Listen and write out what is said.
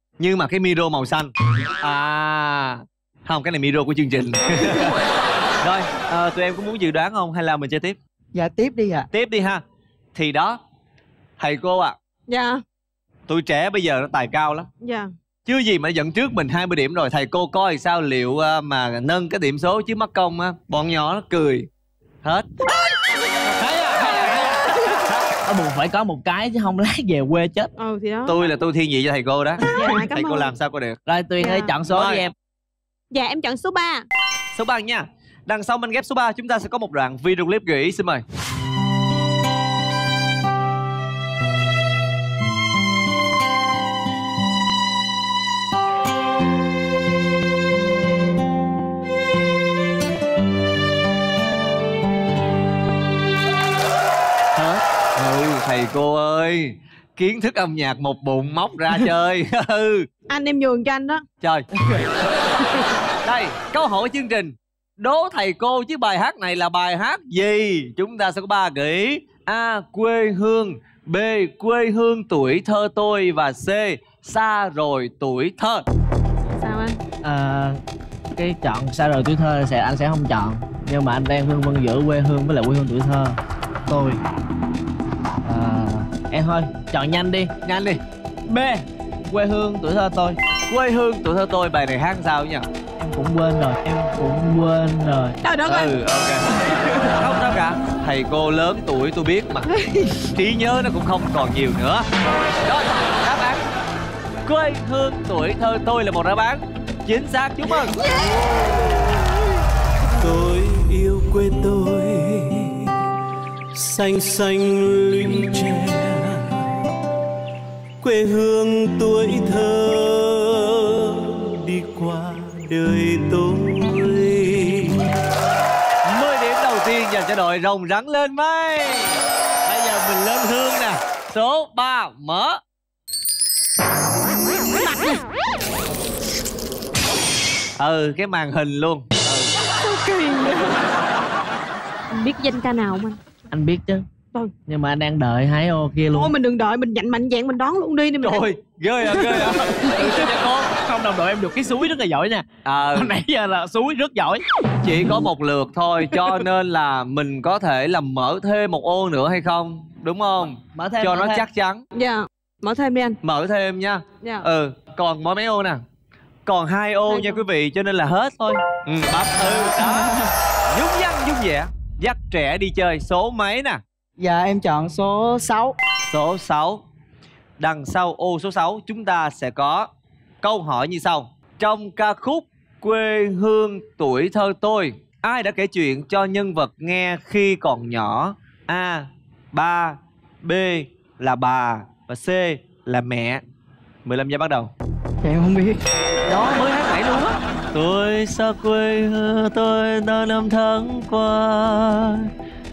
Nhưng mà cái micro màu xanh. À Không cái này micro của chương trình. Rồi ờ, tụi em có muốn dự đoán không? Hay là mình chơi tiếp? Dạ tiếp đi ạ. Tiếp đi ha. Thì đó Thầy cô ạ. Dạ. Tụi trẻ bây giờ nó tài cao lắm. Dạ Chưa gì mà dẫn trước mình 20 điểm rồi Thầy cô coi sao liệu à, mà nâng cái điểm số chứ mắc công á. Bọn nhỏ nó cười. Hết. Thấy à, thấy à, thấy à. phải có một cái chứ không lát về quê chết. Ừ thì đó. Tôi là tôi thiên vị cho thầy cô đó. Dạ Thầy cô ơn làm sao cô được. Rồi tuyền ơi Dạ. chọn số Rồi. đi em. Dạ em chọn số 3 Số 3 nha. Đằng sau mình ghép số 3 chúng ta sẽ có một đoạn video clip gợi ý xin mời thầy cô ơi Kiến thức âm nhạc một bụng móc ra chơi. Ừ. Anh em nhường cho anh đó. Trời. Đây câu hỏi chương trình. Đố thầy cô chứ bài hát này là bài hát gì? Chúng ta sẽ có ba gợi ý. A. Quê hương. B. Quê hương tuổi thơ tôi. Và C. Xa rồi tuổi thơ. Sao anh? Ờ, cái chọn sao rồi tuổi thơ sẽ anh sẽ không chọn. Nhưng mà anh đang phân vân giữa quê hương với lại quê hương tuổi thơ. Tôi Ờ, em thôi chọn nhanh đi. Nhanh đi. B quê hương tuổi thơ tôi. Quê hương tuổi thơ tôi bài này hát sao nhỉ? Em cũng quên rồi em cũng quên rồi. Trời đất ơi. Ừ ok. Không sao cả Thầy cô lớn tuổi tôi biết mà. Trí nhớ nó cũng không còn nhiều nữa. Rồi đáp án. Quê hương tuổi thơ tôi là một đáp án. Chính xác chúc mừng. Tôi yêu quê tôi xanh xanh lũy tre quê hương tuổi thơ đi qua đời tôi. 10 điểm đầu tiên dành cho đội rồng rắn lên mây. Bây giờ mình lên hương nè. Số 3 mở. Ừ cái màn hình luôn. Anh biết danh ca nào không anh anh biết chứ. Vâng. nhưng mà anh đang đợi hái ô kia luôn. Thôi mình đừng đợi mình dành mạnh dạng mình đón luôn đi đi mình. Trời ghê à ghê à. Không đồng đội em được cái suối rất là giỏi nha. Ờ. Hồi nãy giờ là suối rất giỏi. Chỉ có một lượt thôi cho nên là mình có thể làm mở thêm một ô nữa hay không? Đúng không? Mở thêm cho mở nó thêm. chắc chắn. Dạ mở thêm đi anh. Mở thêm nha. Dạ. Ừ còn mỗi mấy ô nè? Còn hai ô Hai nha ô. quý vị cho nên là hết thôi. Ừ bấm ừ đó. Nhún nhăn nhún nhẹ dắt trẻ đi chơi số mấy nè? Dạ em chọn số 6 số 6 đằng sau ô số 6 chúng ta sẽ có câu hỏi như sau. Trong ca khúc quê hương tuổi thơ tôi ai đã kể chuyện cho nhân vật nghe khi còn nhỏ? A ba b là bà và c là mẹ? 15 giây bắt đầu em không biết. Đó mới hát nãy luôn á. Tôi xa quê hương tôi đã năm tháng qua.